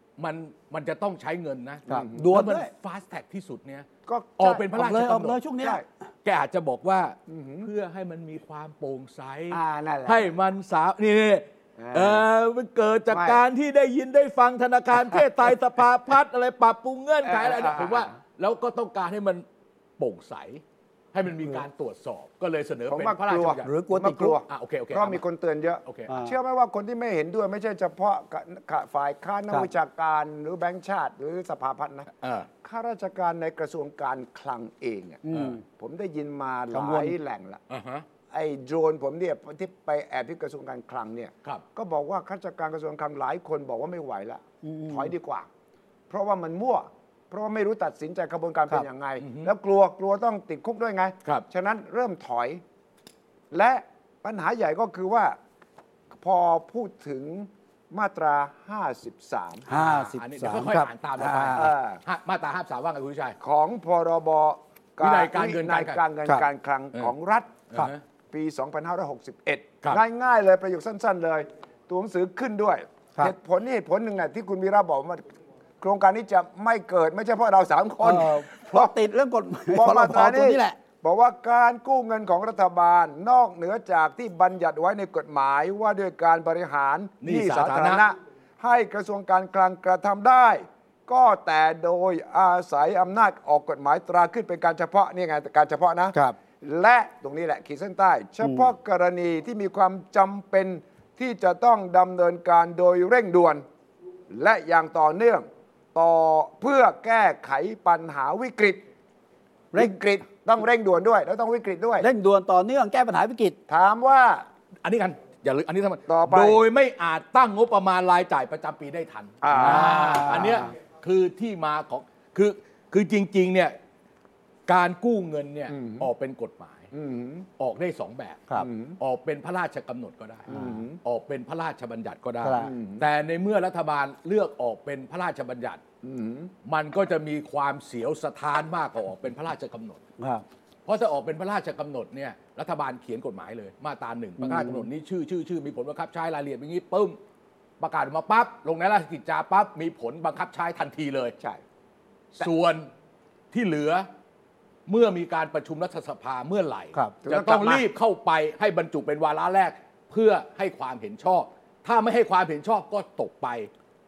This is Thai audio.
มันมันจะต้องใช้เงินนะครับ แล้ ด่วน มัน ด้วย ฟาสแท็กที่สุดเนี่ย ก็ ออกเป็นพ ออระราก ช เลยออก กำหน เลย ด ช่วงเนี้ย แกอาจจะบอกว่าเพื่อให้มันมีความโปร่งใส อ่านั่นแหละ ให้มันสาวนี่นี่เออมันเกิดจาก ไม่ การที่ได้ยินได้ฟังธนาคารเทศไทย สภาพัฒน์อะไรปรับปรุงเงื่อนไขอะไรเนี่ย เออเออเออ ผมว่าแล้วก็ต้องการให้มันโปร่งใส ให้มันมีการตรวจสอบก็เลยเสนอ ผม เป็น ว่า พระ ก ราช ลัว บัญญัติ หรือกลัว ผม ติดคุก อ่ะโอเคโอเค เพราะมีคนเตือนเยอะ โอเค อ่า เชื่อไหมว่าคนที่ไม่เห็นด้วยไม่ใช่เฉพาะกับกับฝ่ายค้านนัก ครับ วิชาการหรือแบงค์ชาติหรือสภาพัฒน์นะ เออ ข้าราชการในกระทรวงการคลังเองอะ อืม ผมได้ยินมาห กังว ลา ล ยแหล่งละ อ่าฮะ ไอ้โดรนผมเนี่ยที่ไปแอบที่กระทรวงการคลังเนี่ย ครับ ก็บอกว่าข้าราชการกระทรวงการคลังหลายคนบอกว่าไม่ไหวละ อืม ถอยดีกว่า เพราะว่ามันมั่ว เพราะว่าไม่รู้ตัดสินใจกระบวนการ ครั เป็ บ นยังไง แล้วกลัวกลัวต้องติดคุกด้วยไง ครับ ฉะนั้นเริ่มถอย และปัญหาใหญ่ก็คือว่าพอพูดถึงมาตรา 53 ห้าสิบ อันนี้ สา เดี๋ยว ม ค่อย ครั ๆ บ อ่านตามกันไป อ่ เออ ฮะมาตราห้าสามว่าไงคุณวิชัย ของพรบ วินัยการเงิน วิยการเงิน ครับ การคลัง เออ ของรัฐ ครับ ปี ครับ 2561 ง่ายๆเลยประโยคสั้นๆเลย ตัวหนังสือขึ้นด้วย ครับ เหตุผลนี่เหตุผลหนึ่งนะที่คุณวีระบอกว่า โครงการนี้จะไม่เกิดไม่ใช่เพราะเราสามคนา เพราะติดเรื่องกฎหมาย บอก พร มา บ ตรา ตัวนี้แหละ บอกว่าการกู้เงินของรัฐบาล นอกเหนือจากที่บัญญัติไว้ในกฎหมายว่าด้วยการบริหาร หนี้สาธารณะ ให้กระทรวงการคลังกระทำได้ ก็แต่โดยอาศัยอำนาจออกกฎหมายตราขึ้นเป็นการเฉพาะนี่ไงแต่การเฉพาะนะครับ และตรงนี้แหละขีดเส้นใต้ เฉพาะกรณีที่มีความจำเป็นที่จะต้องดำเนินการโดยเร่งด่วน และอย่างต่อเนื่องต่อเพื่อแก้ไขปัญหาวิกฤต เร่ง วิกฤตต้องเร่งด่วนด้วย แล้วต้องวิกฤตด้วย เร่งด่วนต่อเนื่องแก้ปัญหาวิกฤต ถามว่า อันนี้กันอย่าลืมอันนี้สำคัญ ต่อไป โดยไม่อาจตั้งงบประมาณรายจ่ายประจำปีได้ทัน อ่า อ่าอันเนี้ยคือที่มาของคือคือจริงๆเนี่ยการกู้เงินเนี่ยออกเป็นกฎหมาย อืม ออกได้สองแบบ ครับ ออกเป็นพระราชกำหนดก็ได้ ออกเป็นพระราชบัญญัติก็ได้ ครับ แต่ในเมื่อรัฐบาลเลือกออกเป็นพระราชบัญญัติ อืม มันก็จะมีความเสียวสะท้านมากกว่าออกเป็นพระราชกำหนด ครับ เพราะถ้าออกเป็นพระราชกำหนดเนี่ยรัฐบาลเขียนกฎหมายเลย มาตราหนึ่งพระราชกำหนดนี้ชื่อชื่อชื่อมีผลบังคับใช้รายละเอียดอย่างนี้ปึ้มประกาศออกมาปั๊บลงในราชกิจจาปั๊บมีผลบังคับใช้ทันทีเลย ใช่ ส่วนที่เหลือเมื่อมีการประชุมรัฐสภาเมื่อไหร่ ครับ จะต้องรีบเข้าไปให้บรรจุเป็นวาระแรกเพื่อให้ความเห็นชอบ ถ้าไม่ให้ความเห็นชอบก็ตกไป